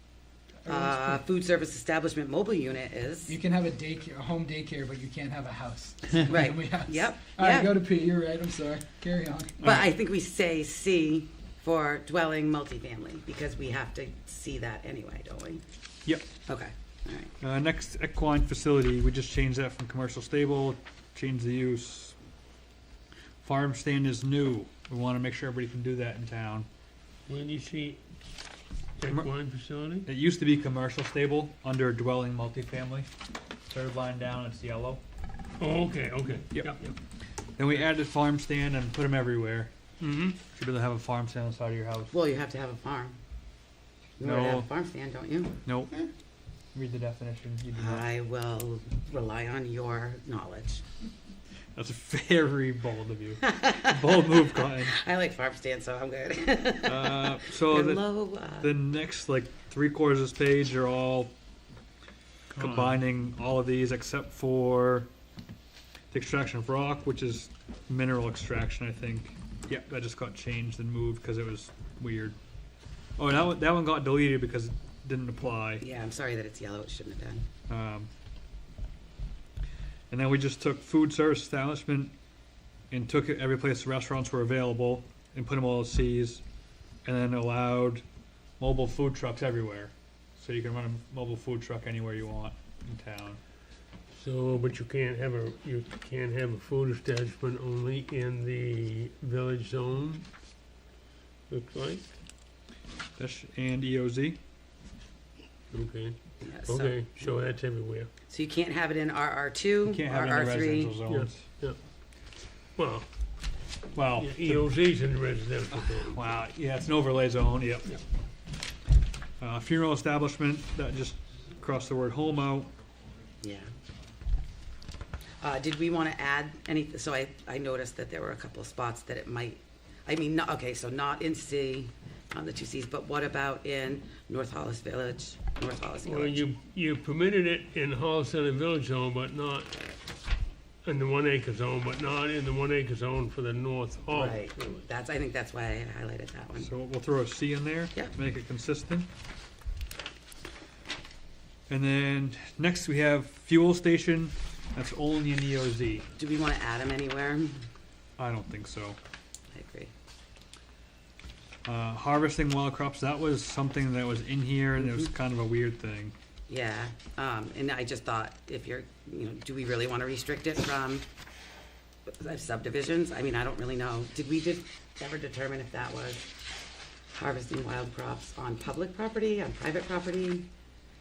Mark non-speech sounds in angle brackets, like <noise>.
uh, everyone's- food service establishment mobile unit is, you can have a daycare, a home daycare, but you can't have a house. <laughs> right, <laughs> We have- yep, All right, yeah. go to P, you're right, I'm sorry, carry on. But I think we say C for dwelling multifamily, because we have to see that anyway, don't we? Yep. Okay, all right. Uh, next, equine facility, we just changed that from commercial stable, changed the use. Farm stand is new. We wanna make sure everybody can do that in town. When you see Mer- equine facility? It used to be commercial stable under dwelling multifamily. Third line down, it's yellow. Oh, okay, okay. Yep. Then we added farm stand and put them everywhere. Mm-hmm. Should be able to have a farm stand on the side of your house. Well, you have to have a farm. You already have No. a farm stand, don't you? Nope. Read the definition. You do not. I will rely on your knowledge. That's <laughs> very bold of you. bold move, Cotton. I like farm stands, so I'm good. Uh, so <laughs> the, They're low, uh, the next like three quarters of this page are all combining all of these except for the extraction of rock, which is mineral extraction, I think. Yep, that just got changed and moved because it was weird. Oh, and that one, that one got deleted because it didn't apply. yeah, I'm sorry that it's yellow, it shouldn't have done. Um, and then we just took food service establishment and took it every place restaurants were available and put them all as C's, and then allowed mobile food trucks everywhere. So you can run a mobile food truck anywhere you want in town. So, but you can't have a, you can't have a food establishment only in the village zone, looks like? That's and E EOZ. Okay, Yeah, so- okay, so that's everywhere. So you can't have it in RR You two, can't have it in RR the three. residential zones. Well, Well, yeah, E the- EOZ's in the residential zone. wow, yeah, it's an overlay zone. Yep. Yep. Uh, funeral establishment that just crossed the word home out. Yeah. Uh, did we want to add any, so I, I noticed that there were a couple of spots that it might, I mean, not, okay, so not in C, on the two Cs, but what about in North Hollis Village, North Hollis Well, Village? you, you permitted it in Hall Center Village Zone, but not in the one acre zone, but not in the one acre zone for the North Hall Right, Village. that's, I think that's why I highlighted that one. So we'll throw a C in there. Yeah. to Make it consistent. And then next we have fuel station, that's only in EOZ. Do we want to add them anywhere? I don't think so. I agree. Uh, harvesting wild crops, that was something that was in here and it was kind of a weird thing. Yeah, um, and I just thought, if you're, you know, do we really want to restrict it from subdivisions? I mean, I don't really know. Did we did, ever determine if that was harvesting wild crops on public property, on private property?